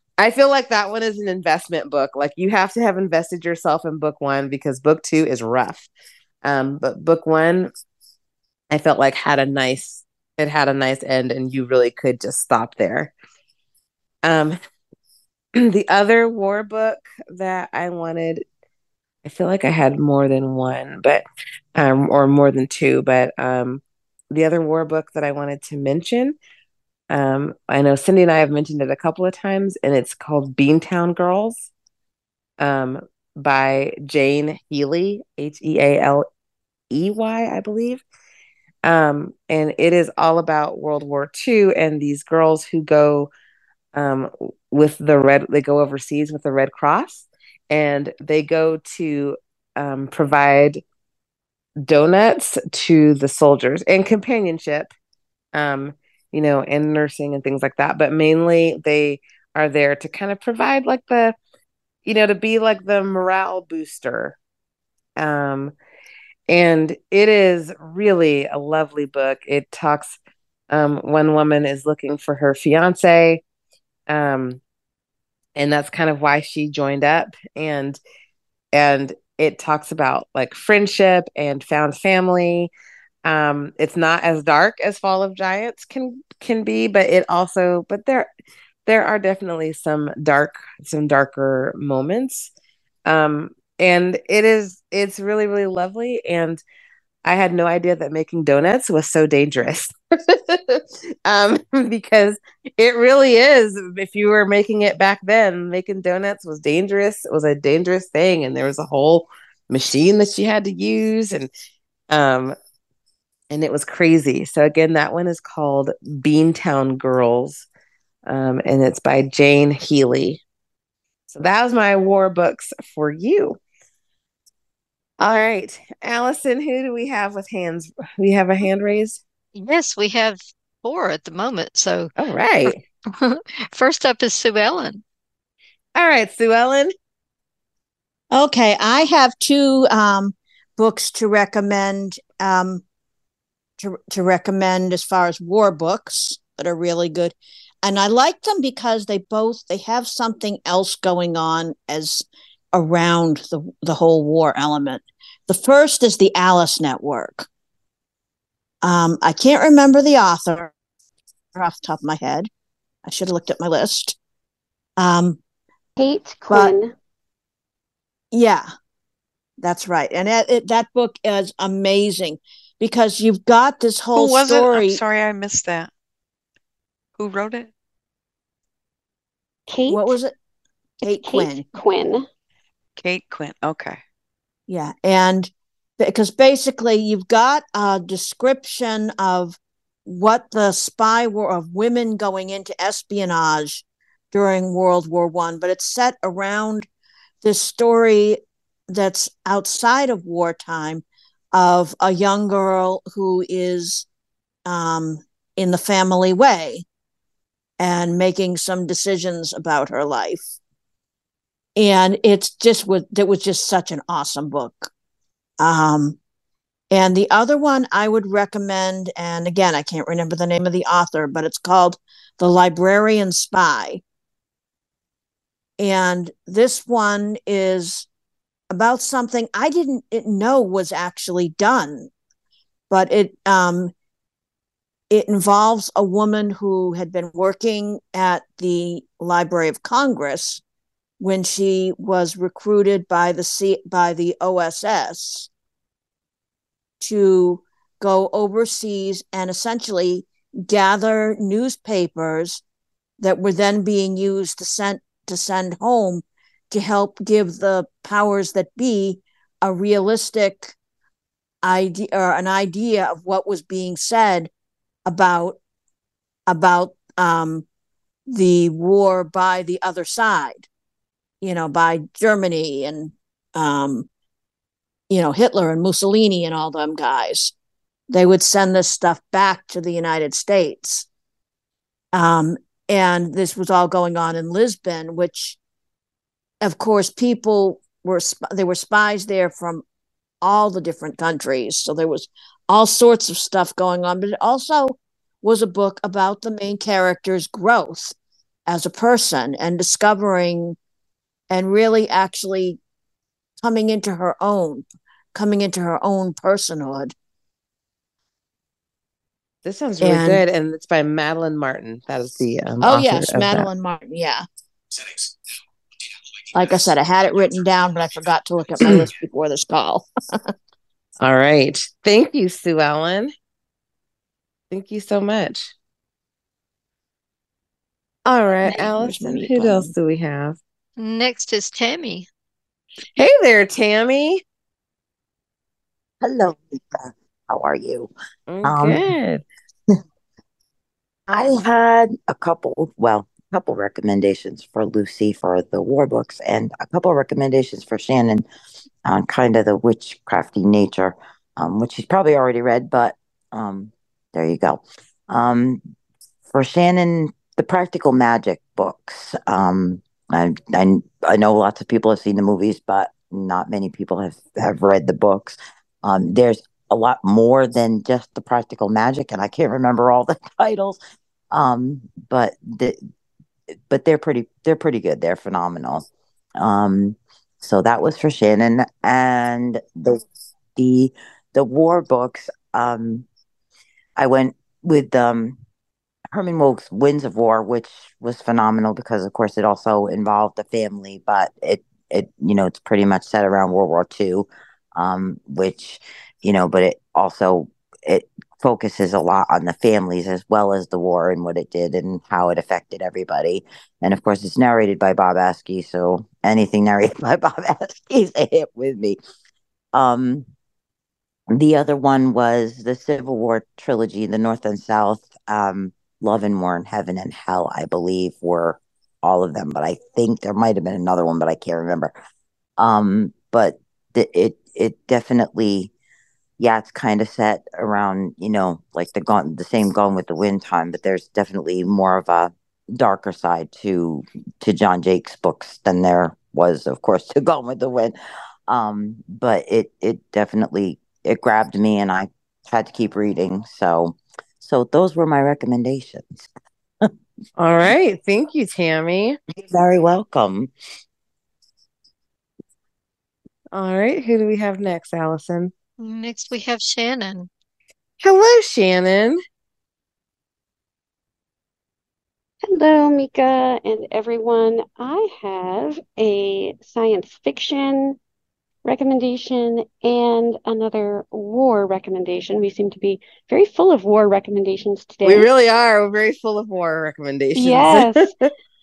I feel like that one is an investment book. Like you have to have invested yourself in book one because book two is rough. Um, but book one, I felt like had a nice, it had a nice end, and you really could just stop there. Um, the other war book that I wanted, I feel like I had more than one, but um, or more than two, but um, the other war book that I wanted to mention, um, I know Cindy and I have mentioned it a couple of times, and it's called Beantown Girls, um, by Jane Healey, H E A L E Y, I believe. Um, and it is all about World War II and these girls who go um, with the red they go overseas with the red cross and they go to um, provide donuts to the soldiers and companionship um, you know and nursing and things like that. But mainly they are there to kind of provide like the you know to be like the morale booster. Um and it is really a lovely book. It talks um one woman is looking for her fiance um, and that's kind of why she joined up. And and it talks about like friendship and found family um it's not as dark as fall of giants can can be but it also but there there are definitely some dark some darker moments um and it is it's really really lovely and I had no idea that making donuts was so dangerous. um, because it really is. If you were making it back then, making donuts was dangerous. It was a dangerous thing. And there was a whole machine that you had to use. And, um, and it was crazy. So again, that one is called Beantown Girls. Um, and it's by Jane Healey. So that was my war books for you. All right, Allison, who do we have with hands? We have a hand raised. Yes, we have four at the moment. So, all right. First up is Sue Ellen. All right, Sue Ellen. Okay, I have two um, books to recommend. Um, to to recommend as far as war books that are really good, and I like them because they both they have something else going on as around the the whole war element. The first is the Alice Network. Um, I can't remember the author off the top of my head. I should have looked at my list. Um, Kate Quinn. Yeah, that's right. And it, it, that book is amazing because you've got this whole Who was story. It? I'm sorry, I missed that. Who wrote it? Kate. What was it? Kate, Kate Quinn. Quinn. Kate Quinn. Okay. Yeah. And because basically you've got a description of what the spy war of women going into espionage during World War One, but it's set around this story that's outside of wartime of a young girl who is um, in the family way and making some decisions about her life. And it's just was it was just such an awesome book. Um, and the other one I would recommend, and again, I can't remember the name of the author, but it's called The Librarian Spy. And this one is about something I didn't know was actually done, but it um, it involves a woman who had been working at the Library of Congress when she was recruited by the C- by the OSS to go overseas and essentially gather newspapers that were then being used to send to send home to help give the powers that be a realistic idea or an idea of what was being said about about um, the war by the other side, you know, by Germany and um, you know, Hitler and Mussolini and all them guys. They would send this stuff back to the United States. Um, and this was all going on in Lisbon, which, of course, people were there were spies there from all the different countries. So there was all sorts of stuff going on, but it also was a book about the main character's growth as a person and discovering and really actually coming into her own, coming into her own personhood. This sounds really and, good, and it's by Madeline Martin. That is the um, oh yes, Madeline that. Martin. Yeah. Like I said, I had it written down, but I forgot to look at my list before this call. All right, thank you, Sue Ellen. Thank you so much. All right, Allison, who else do we have? Next is Tammy. Hey there, Tammy. Hello, Lisa. How are you? I'm um, good. I had a couple, well, a couple recommendations for Lucy for the war books and a couple recommendations for Shannon on kind of the witchcrafty nature, um, which she's probably already read, but um, there you go. Um, for Shannon, the practical magic books. Um, I, I, I know lots of people have seen the movies, but not many people have, have read the books. Um, there's a lot more than just the practical magic, and I can't remember all the titles. Um, but the, but they're pretty they're pretty good. They're phenomenal. Um, so that was for Shannon, and the the the war books. Um, I went with um Herman Wouk's Winds of War, which was phenomenal because, of course, it also involved the family, but it, it, you know, it's pretty much set around World War II, um, which, you know, but it also it focuses a lot on the families as well as the war and what it did and how it affected everybody. And of course, it's narrated by Bob Askey, so anything narrated by Bob Askey is a hit with me. Um, the other one was the Civil War trilogy, the North and South. Um, Love and War and Heaven and Hell, I believe, were all of them. But I think there might have been another one, but I can't remember. Um, but it it definitely, yeah, it's kind of set around you know like the gone the same Gone with the Wind time, but there's definitely more of a darker side to to John Jakes books than there was, of course, to Gone with the Wind. Um, but it it definitely it grabbed me, and I had to keep reading. So so those were my recommendations. All right. Thank you, Tammy. You're very welcome. All right. Who do we have next, Allison? Next, we have Shannon. Hello, Shannon. Hello, Mika and everyone. I have a science fiction recommendation and another war recommendation. We seem to be very full of war recommendations today. We really are. We're very full of war recommendations. Yes.